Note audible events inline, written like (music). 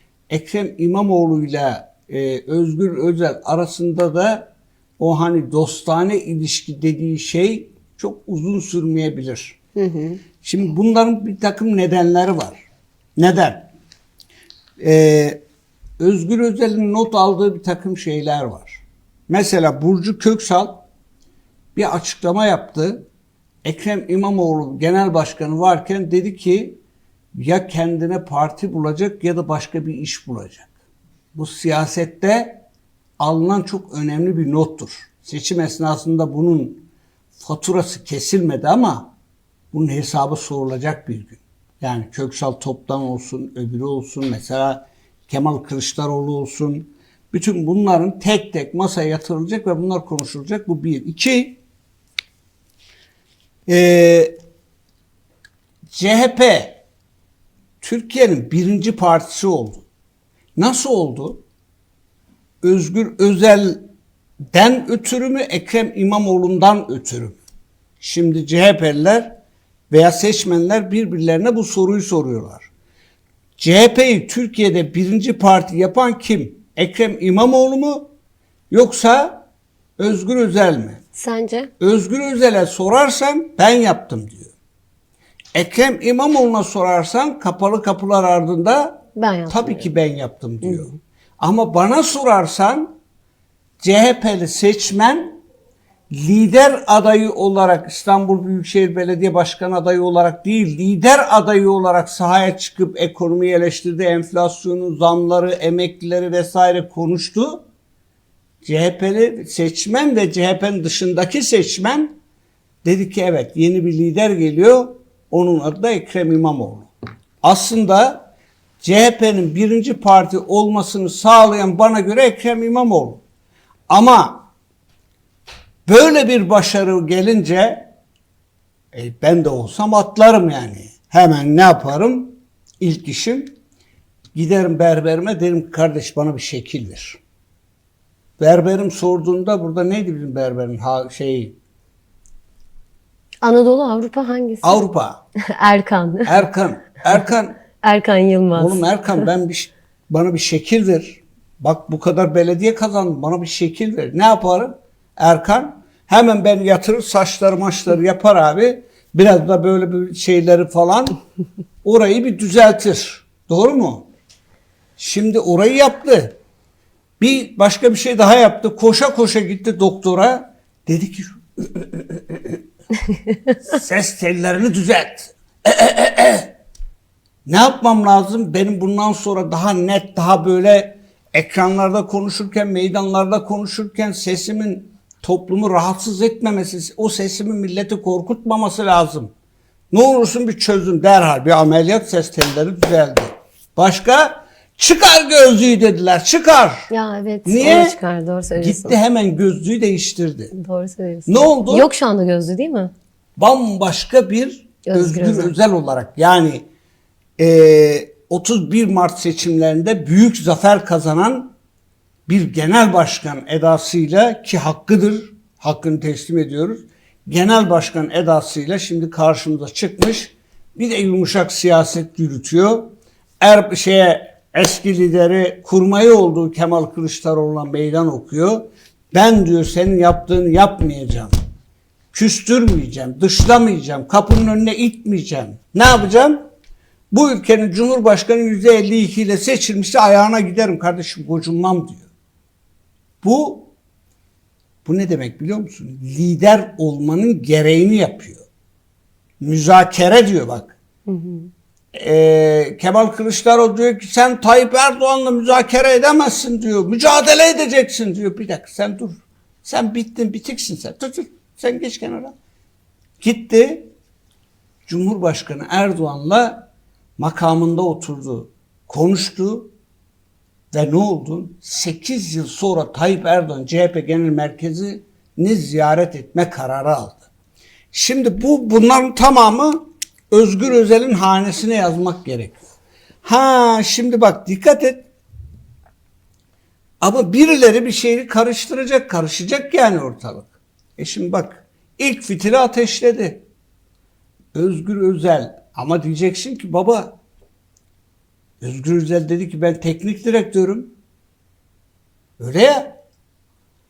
Ekrem İmamoğlu ile e, Özgür Özel arasında da o hani dostane ilişki dediği şey çok uzun sürmeyebilir. Şimdi bunların bir takım nedenleri var. Neden? Ee, Özgür Özel'in not aldığı bir takım şeyler var. Mesela Burcu Köksal bir açıklama yaptı. Ekrem İmamoğlu genel başkanı varken dedi ki ya kendine parti bulacak ya da başka bir iş bulacak. Bu siyasette alınan çok önemli bir nottur. Seçim esnasında bunun faturası kesilmedi ama bunun hesabı sorulacak bir gün. Yani Köksal Toptan olsun, öbürü olsun, mesela Kemal Kılıçdaroğlu olsun. Bütün bunların tek tek masaya yatırılacak ve bunlar konuşulacak. Bu bir. İki, eee CHP Türkiye'nin birinci partisi oldu. Nasıl oldu? Özgür Özel'den ötürü mü, Ekrem İmamoğlu'ndan ötürü mü? Şimdi CHP'liler veya seçmenler birbirlerine bu soruyu soruyorlar. CHP'yi Türkiye'de birinci parti yapan kim? Ekrem İmamoğlu mu? Yoksa Özgür Özel mi? Sence? Özgür Özel'e sorarsan ben yaptım diyor. Ekrem İmamoğlu'na sorarsan kapalı kapılar ardında Ben yaptım tabii diyor. ki ben yaptım diyor. Ama bana sorarsan CHP'li seçmen lider adayı olarak İstanbul Büyükşehir Belediye Başkanı adayı olarak değil, lider adayı olarak sahaya çıkıp ekonomiyi eleştirdi, enflasyonu, zamları, emeklileri vesaire konuştu. CHP'li seçmen ve CHP'nin dışındaki seçmen dedi ki evet yeni bir lider geliyor. Onun adı da Ekrem İmamoğlu. Aslında CHP'nin birinci parti olmasını sağlayan bana göre Ekrem İmamoğlu. Ama böyle bir başarı gelince e, ben de olsam atlarım yani. Hemen ne yaparım? İlk işim giderim berberime derim kardeş bana bir şekil ver. Berberim sorduğunda burada neydi bizim berberin ha, şeyi? Anadolu Avrupa hangisi? Avrupa. (laughs) Erkan. Erkan. Erkan. Erkan Yılmaz. Oğlum Erkan ben bir bana bir şekil ver. Bak bu kadar belediye kazandım. Bana bir şekil ver. Ne yaparım? Erkan hemen ben yatırır saçları maçları yapar abi. Biraz da böyle bir şeyleri falan orayı bir düzeltir. Doğru mu? Şimdi orayı yaptı. Bir başka bir şey daha yaptı. Koşa koşa gitti doktora. Dedi ki (laughs) ses tellerini düzelt. (laughs) Ne yapmam lazım? Benim bundan sonra daha net, daha böyle ekranlarda konuşurken, meydanlarda konuşurken sesimin toplumu rahatsız etmemesi, o sesimin milleti korkutmaması lazım. Ne olursun bir çözüm derhal. Bir ameliyat ses telleri düzeldi. Başka? Çıkar gözlüğü dediler. Çıkar. Ya evet. Niye? onu çıkar doğru söylüyorsun. Gitti hemen gözlüğü değiştirdi. Doğru söylüyorsun. Ne oldu? Yok şu anda gözlü değil mi? bambaşka bir Özgür Özgür, Özel. Özel. olarak yani e, 31 Mart seçimlerinde büyük zafer kazanan bir genel başkan edasıyla ki hakkıdır, hakkını teslim ediyoruz. Genel başkan edasıyla şimdi karşımıza çıkmış. Bir de yumuşak siyaset yürütüyor. Er şeye eski lideri kurmayı olduğu Kemal Kılıçdaroğlu'na meydan okuyor. Ben diyor senin yaptığını yapmayacağım küstürmeyeceğim, dışlamayacağım, kapının önüne itmeyeceğim. Ne yapacağım? Bu ülkenin Cumhurbaşkanı %52 ile seçilmişse ayağına giderim kardeşim gocunmam diyor. Bu bu ne demek biliyor musun? Lider olmanın gereğini yapıyor. Müzakere diyor bak. Ee, Kemal Kılıçdaroğlu diyor ki sen Tayyip Erdoğan'la müzakere edemezsin diyor. Mücadele edeceksin diyor. Bir dakika sen dur. Sen bittin bitiksin sen. Dur dur. Sen geç kenara. Gitti. Cumhurbaşkanı Erdoğan'la makamında oturdu. Konuştu. Ve ne oldu? 8 yıl sonra Tayyip Erdoğan CHP Genel Merkezi'ni ziyaret etme kararı aldı. Şimdi bu bunların tamamı Özgür Özel'in hanesine yazmak gerekiyor. Ha şimdi bak dikkat et. Ama birileri bir şeyi karıştıracak, karışacak yani ortalık. E şimdi bak ilk fitili ateşledi. Özgür Özel ama diyeceksin ki baba Özgür Özel dedi ki ben teknik direktörüm. Öyle ya.